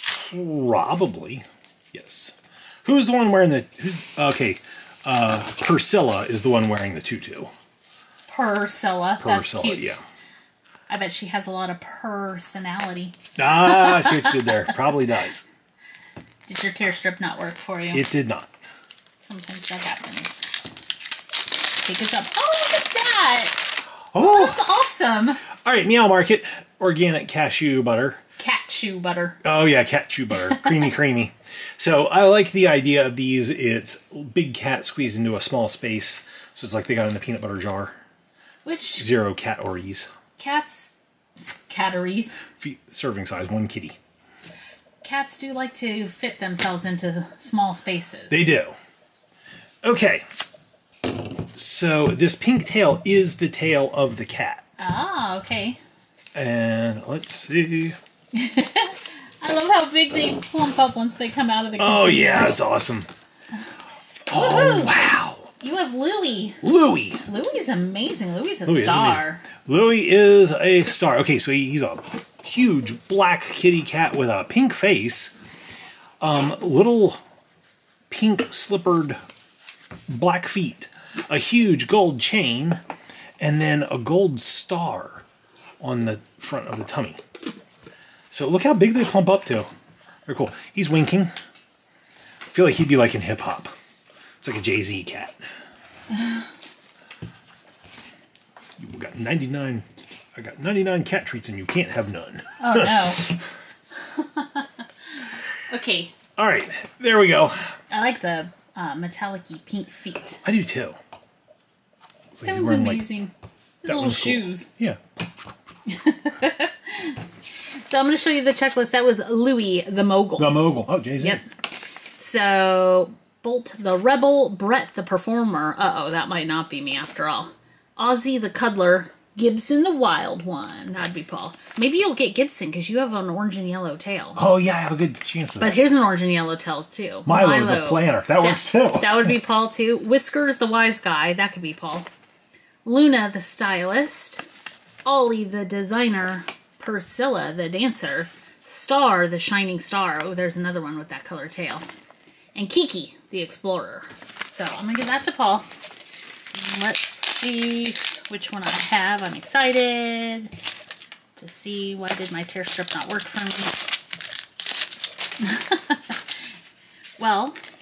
Probably. Yes. Who's the one wearing the who's okay. Uh Priscilla is the one wearing the tutu. Priscilla, cute. yeah. I bet she has a lot of personality. Ah, I see what you did there. Probably does. Did your tear strip not work for you? It did not. Sometimes that happens. Take us up. Oh, look at that! Oh, That's awesome. all right. Meow Market organic cashew butter. Cat shoe butter. Oh yeah, cat chew butter, creamy, creamy. So I like the idea of these. It's big cat squeezed into a small space, so it's like they got in the peanut butter jar. Which Zero cat ories. Cats, catteries, Serving size, one kitty. cats do like to fit themselves into small spaces. They do. Okay. So this pink tail is the tail of the cat. Ah, okay. And let's see. I love how big they plump up once they come out of the Oh yeah, it's awesome. Oh wow. You have Louie. Louis. Louie's amazing. Louie's a Louis is star. Louis is a star. Okay, so he's a huge black kitty cat with a pink face. Um, little pink slippered black feet, a huge gold chain, and then a gold star on the front of the tummy. So look how big they plump up to. Very cool. He's winking. I feel like he'd be like in hip hop. It's like a Jay Z cat. You got 99. I got 99 cat treats and you can't have none. Oh no. okay. All right, there we go. I like the uh, metallic-y pink feet. I do too. Like That one's like- amazing. His that little one's cool. shoes. Yeah. So I'm going to show you the checklist. That was Louis the Mogul. The mogul. Oh, Jay Z. Yep. So Bolt the Rebel, Brett the Performer. Uh oh, that might not be me after all. Ozzy the Cuddler, Gibson the Wild One. That'd be Paul. Maybe you'll get Gibson because you have an orange and yellow tail. Oh, yeah, I have a good chance of But that. here's an orange and yellow tail too. Milo, the planner. That works too. That would be Paul too. Whiskers the Wise Guy. That could be Paul. Luna the Stylist. Ollie the Designer. Priscilla the Dancer. Star the Shining Star. Oh, there's another one with that color tail. And Kiki the Explorer. So I'm gonna give that to Paul. Let's see which one I have. I'm excited to see why did my tear strip not work for me. well,